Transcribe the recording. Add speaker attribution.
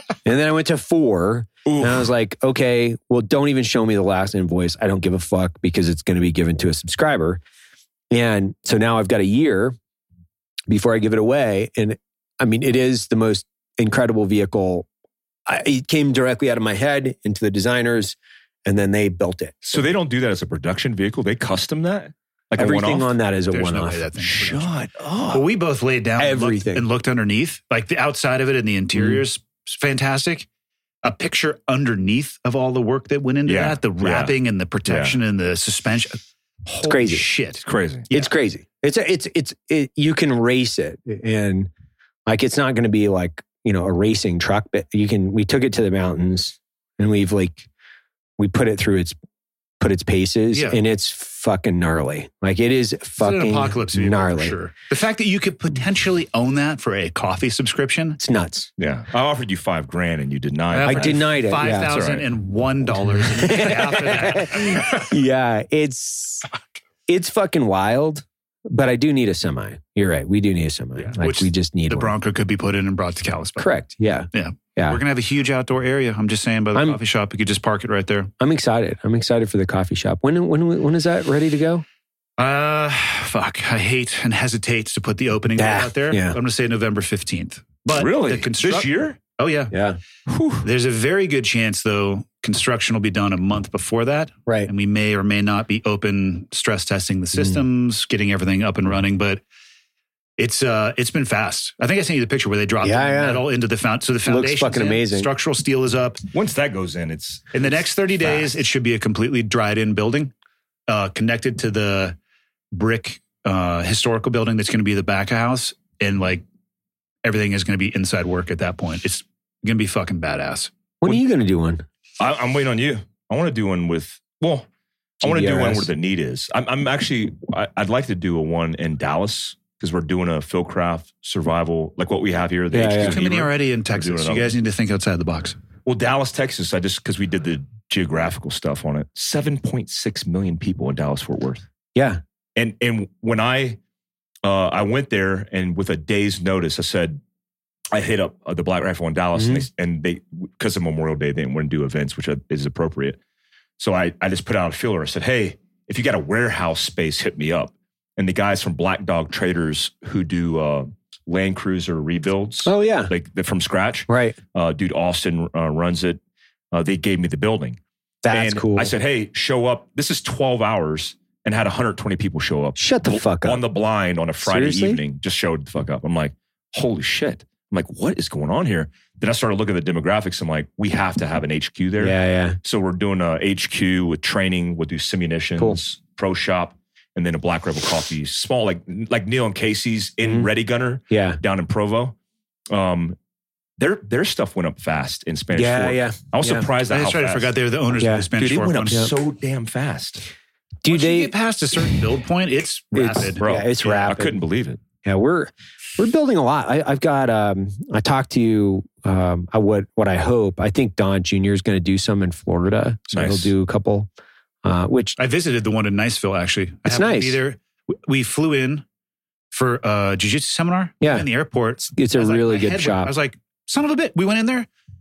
Speaker 1: then I went to four. And I was like, okay, well, don't even show me the last invoice. I don't give a fuck because it's going to be given to a subscriber. And so now I've got a year before I give it away. And I mean, it is the most incredible vehicle. I, it came directly out of my head into the designers, and then they built it.
Speaker 2: So they don't do that as a production vehicle. They custom that like
Speaker 1: Everything
Speaker 2: a oh.
Speaker 1: on that is a
Speaker 3: There's
Speaker 1: one
Speaker 3: no
Speaker 1: off.
Speaker 3: way that thing.
Speaker 2: Shut up.
Speaker 3: Well, we both laid down and looked-
Speaker 1: Everything.
Speaker 3: and looked, underneath. Like the outside of it and the interiors, fantastic. A picture underneath of all the work that went into
Speaker 2: Yeah.
Speaker 3: that, the
Speaker 2: Yeah.
Speaker 3: wrapping and the protection and the suspension. Holy
Speaker 1: crazy.
Speaker 3: shit.
Speaker 2: It's crazy.
Speaker 1: It's crazy. It's a, it's it's it, you can race it, and like it's not going to be like you know a racing truck, but you can. We took it to the mountains, and we've like we put it through its put its paces,
Speaker 3: Yeah.
Speaker 1: and it's fucking gnarly. Like it is
Speaker 3: It's
Speaker 1: fucking
Speaker 3: an apocalypse vehicle,
Speaker 1: gnarly.
Speaker 3: for sure. The fact that you could potentially own that for a coffee subscription,
Speaker 1: It's nuts.
Speaker 2: Yeah. I offered you five grand and you denied.
Speaker 3: I
Speaker 2: it.
Speaker 1: I denied it.
Speaker 3: five
Speaker 1: yeah.
Speaker 3: thousand and one dollars after that.
Speaker 1: yeah, it's it's fucking wild. But I do need a semi. You're right. We do need a semi.
Speaker 3: Yeah.
Speaker 1: Like
Speaker 3: Which
Speaker 1: we just need
Speaker 3: the
Speaker 1: one.
Speaker 3: Bronco could be put in and brought to Kalispell.
Speaker 1: Correct. Yeah.
Speaker 3: We're gonna have a huge outdoor area. I'm just saying by the
Speaker 1: I'm-
Speaker 3: coffee shop, you could just park it right there.
Speaker 1: I'm excited. I'm excited for the coffee shop. When when when is that ready to go?
Speaker 3: Uh, fuck. I hate and hesitate to put the opening date
Speaker 1: Ah,
Speaker 3: out there.
Speaker 1: yeah.
Speaker 3: I'm going to say November 15th. But
Speaker 2: really
Speaker 3: The construct-
Speaker 2: this year.
Speaker 3: Oh, yeah.
Speaker 1: Yeah.
Speaker 3: There's a very good chance, though, construction will be done a month before that.
Speaker 1: Right.
Speaker 3: And we may or may not be open stress testing
Speaker 1: Mm.
Speaker 3: the systems, getting everything up and running. But it's uh it's been fast. I think I sent you the picture where they dropped
Speaker 1: Yeah,
Speaker 3: the
Speaker 1: yeah.
Speaker 3: metal into the fountain. So the foundation
Speaker 1: fucking amazing.
Speaker 3: Structural steel is up.
Speaker 2: Once that goes in, it's
Speaker 3: In the next 30 days, it should be a completely dried in building uh, connected to the brick uh, historical building that's going to be the back of house. And like everything is going to be inside work at that point. It's going to be fucking badass.
Speaker 1: When are you going to do one?
Speaker 2: I, I'm waiting on you. I want to do one with well, I want to do one
Speaker 1: GDRS.
Speaker 2: where the need is. I'm, I'm actually I, I'd like to do a one in Dallas because we're doing a Philcraft survival like what we have here. The
Speaker 1: Yeah,
Speaker 2: HQ
Speaker 1: yeah.
Speaker 3: Too many
Speaker 2: Heber.
Speaker 3: already in
Speaker 2: doing
Speaker 3: Texas. You
Speaker 2: another
Speaker 3: guys need to think outside the box.
Speaker 2: Well, Dallas, Texas. I just because we did the geographical stuff on it. Seven point six million people in Dallas Fort Worth.
Speaker 1: Yeah.
Speaker 2: And and when I uh, I went there and with a day's notice, I said I hit up uh, the Black Rifle in Dallas
Speaker 1: Mm-hmm.
Speaker 2: and they and they because of Memorial Day they didn't want to do events, which is appropriate. So I I just put out a filler. I said, hey, if you got a warehouse space, hit me up. And the guys from Black Dog Traders who do uh, Land Cruiser rebuilds,
Speaker 1: Oh yeah.
Speaker 2: like they're from scratch.
Speaker 1: Right.
Speaker 2: Uh, dude Austin uh, runs it. Uh, they gave me the building.
Speaker 1: That's
Speaker 2: And
Speaker 1: cool.
Speaker 2: I said, hey, show up. This is 12 hours. and had 120 people show up
Speaker 1: Shut the
Speaker 2: Bl-
Speaker 1: fuck up.
Speaker 2: on the blind on a Friday
Speaker 1: Seriously?
Speaker 2: evening. Just showed the fuck up. I'm like, holy shit. I'm like, what is going on here? Then I started looking at the demographics. I'm like, we have to have an HQ there.
Speaker 1: yeah, yeah.
Speaker 2: So we're doing a HQ with training. We'll do simunitions,
Speaker 1: Cool.
Speaker 2: pro shop, and then a Black Rebel Coffee, small like like Neil and Casey's in
Speaker 1: Mhm.
Speaker 2: Ready Gunner
Speaker 1: Yeah.
Speaker 2: down in Provo. Um, their their stuff went up fast in Spanish
Speaker 1: Yeah,
Speaker 2: Fork.
Speaker 1: yeah.
Speaker 2: I was
Speaker 1: Yeah.
Speaker 2: surprised at
Speaker 3: I
Speaker 2: how
Speaker 3: just tried to
Speaker 2: fast.
Speaker 3: forgot they were the owners
Speaker 1: Yeah.
Speaker 3: of the
Speaker 2: Dude,
Speaker 3: Spanish
Speaker 2: it
Speaker 3: Fork
Speaker 2: went
Speaker 3: one.
Speaker 2: up
Speaker 1: Yeah.
Speaker 2: so damn fast.
Speaker 1: Do
Speaker 3: Once you
Speaker 1: they
Speaker 3: get past a certain build point, it's
Speaker 1: It's-
Speaker 3: rapid.
Speaker 2: Bro,
Speaker 1: yeah, it's
Speaker 2: I
Speaker 1: rapid.
Speaker 2: couldn't believe it.
Speaker 1: Yeah, we're we're building a lot. I, I've got. Um, I talked to you. Um, I, what what I hope. I think Don Jr. is going to do some in Florida, so
Speaker 2: Nice.
Speaker 1: he'll do a couple. Uh, which
Speaker 3: I visited the one in Niceville actually. I
Speaker 1: It's
Speaker 3: happened to
Speaker 1: nice.
Speaker 3: Be there. We- We flew in for a jiu-jitsu seminar
Speaker 1: Yeah.
Speaker 3: in the airport.
Speaker 1: it's a
Speaker 3: I was like,
Speaker 1: really
Speaker 3: my head
Speaker 1: good
Speaker 3: went-
Speaker 1: shop.
Speaker 3: I was like, son of a bit. We went in there,